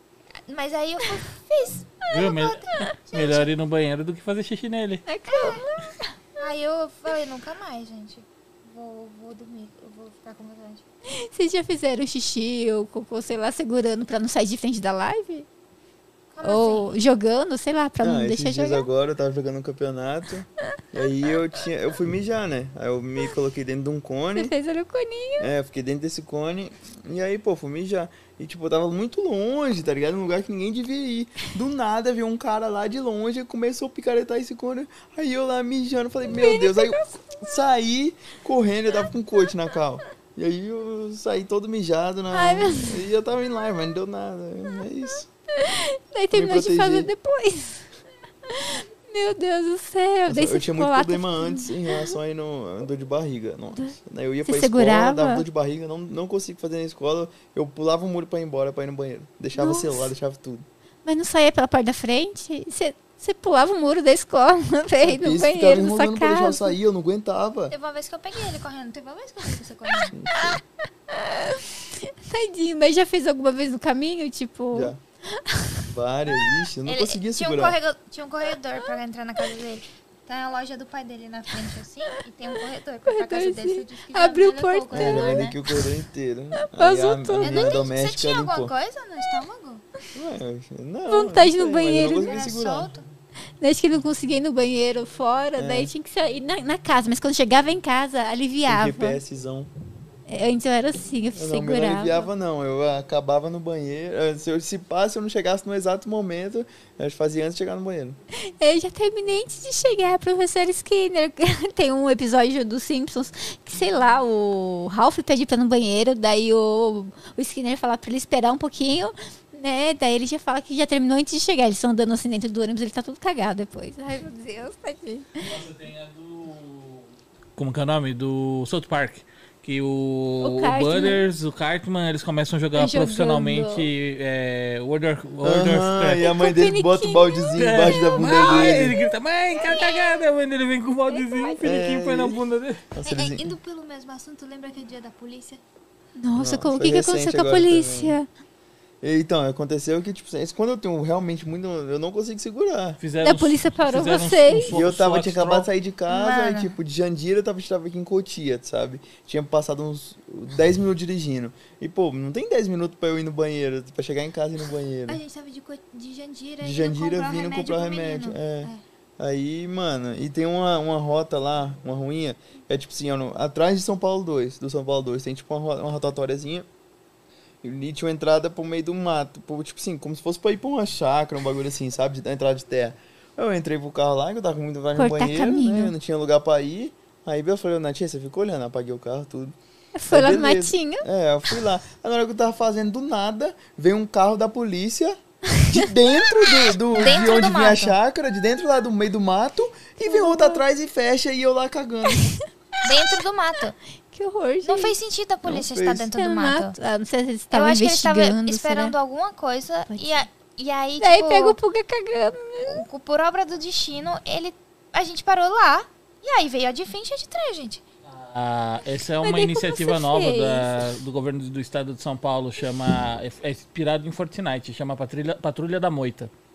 Mas aí eu fui, fiz. Viu? Me- Melhor ir no banheiro do que fazer xixi nele. Na cama. Aí eu falei, nunca mais, gente. Vou, vou dormir, eu vou ficar com vontade. Vocês já fizeram xixi ou cocô, sei lá, segurando pra não sair de frente da live? Como assim? ou jogando, sei lá, pra não, ah, deixar esses dias jogar? agora eu tava jogando um campeonato. e aí eu tinha. Eu fui mijar, né? Aí eu me coloquei dentro de um Você cone. fez olha o coninho. É, eu fiquei dentro desse cone. E aí, pô, fui mijar. E, tipo, eu tava muito longe, tá ligado? Num lugar que ninguém devia ir. Do nada, veio um cara lá de longe e começou a picaretar esse cone. Aí eu lá mijando, falei, meu Deus. Aí eu saí correndo, eu tava com um coach na cal. E aí eu saí todo mijado na. Ai, meu e eu tava em live, mas não deu nada. É isso. Daí terminou de protegi. fazer depois. Meu Deus do céu. Eu, Daí só- eu você tinha ficou muito lá, problema antes em relação aí no dor de barriga. Nossa. Daí eu ia Você pra segurava? escola, dava dor de barriga, não, não consigo fazer na escola. Eu pulava o muro pra ir embora, pra ir no banheiro. Deixava Nossa. o celular, deixava tudo. Mas não saía pela parte da frente? Você, você pulava o muro da escola, veio no Eles banheiro, na sua pra deixar eu casa. sair, eu não aguentava. Teve uma vez que eu peguei ele correndo, teve uma vez que eu peguei você correndo. Tadinho, mas já fez alguma vez no caminho? Tipo, Já. Várias, ixi, eu não Ele- conseguia tinha segurar. Um corrego- tinha um corredor pra entrar na casa dele. Tem a loja do pai dele na frente, assim, e tem um corredor pra casa dele. Você disse que já Abriu o melhorou portão. É, corredor, eu né? andei aqui o corredor inteiro. Passou Aí a- tudo. A minha Eu não entendi. Você doméstica tinha alguma é limpou. coisa no estômago? Ué, Não, Vontade no não sei, mas eu não banheiro, conseguia Era segurar. solto? acho que não conseguia ir no banheiro fora, É. daí tinha que sair na, na casa. Mas quando chegava em casa, Um aliviava. GPSzão. É, Antes eu era assim, eu Eu não, é eu não segurava. enviava, não. Eu acabava no banheiro. Eh, Se eu se pá, se eu não chegasse no exato momento, eu fazia antes de chegar no banheiro. Eu já terminei antes de chegar, professor Skinner. Tem um episódio dos Simpsons que, sei lá, o Ralph pede pra ir no banheiro, daí o, o Skinner fala pra ele esperar um pouquinho, né? Daí ele já fala que já terminou antes de chegar. Eles estão andando assim dentro do ônibus, ele tá todo cagado depois. Ai, meu Deus, tadinho. Como que é o nome? Do South Park. Que o, O o, Cartman. Tá Butters, o Cartman, eles começam a jogar Jogando. profissionalmente é, World of, World of Aham, e Craft. a mãe dele bota o piniquinho. baldezinho embaixo da bunda Mãe, dele. é. Ah, É. ele grita, mãe, cara cagada. A mãe dele vem com um o baldezinho, o piniquinho põe na bunda dele. Nossa, assim, É, eles- é, indo pelo mesmo assunto, lembra aquele dia da polícia? Nossa, Não, como, o foi que, que recente aconteceu com a agora polícia? Então, aconteceu que, tipo, quando eu tenho realmente muito. Eu não consigo segurar. Fizeram A polícia uns- parou fizeram uns- vocês. uns E eu tava, SWAT tinha acabado troll. de sair de casa, Mano. e tipo, de Jandira eu tava, tava aqui em Cotia, sabe? Tinha passado uns 10 minutos dirigindo. E, pô, não tem 10 minutos pra eu ir no banheiro, pra chegar em casa e ir no banheiro. A gente tava de, co- de Jandira É. De indo Jandira comprar vindo remédio comprar pro remédio, menino. é. Aí, mano, e tem uma, uma rota lá, uma ruinha, é tipo assim, ó, no- atrás de São Paulo 2, do São Paulo 2, tem tipo uma, ro- uma rotatóriazinha. E tinha uma entrada pro meio do mato, pro- tipo assim, como se fosse pra ir pra uma chácara, um bagulho assim, sabe? De da entrada de terra. Eu entrei pro carro lá, que eu tava com muita vontade no Cortar banheiro, caminho. né? Eu não tinha lugar pra ir. Aí eu falei, Natinha, você ficou olhando, apaguei o carro, tudo. Foi Aí, lá no beleza. matinho. É, eu fui lá. Aí, Na hora que eu tava fazendo, do nada, veio um carro da polícia de dentro do, do de Dentro onde vinha do a mato. Uhum. chácara, de dentro lá do meio do mato, e vem outro atrás e fecha e eu lá cagando. é. Dentro do mato. Que horror, gente. Não fez sentido a polícia estar fez. dentro do Eu mato. mato. Ah, não sei se eles Eu estavam acho que ele investigando. estava esperando será? alguma coisa e, a- e aí, Daí tipo, pega o Puga cagando. né? o- por obra do destino, ele a gente parou lá e aí veio a de frente e a de trás, gente. Ah, essa é Mas uma daí como iniciativa você nova fez? da- do governo do estado de São Paulo, chama. é- É inspirado em Fortnite, chama Patrulha, Patrulha da Moita.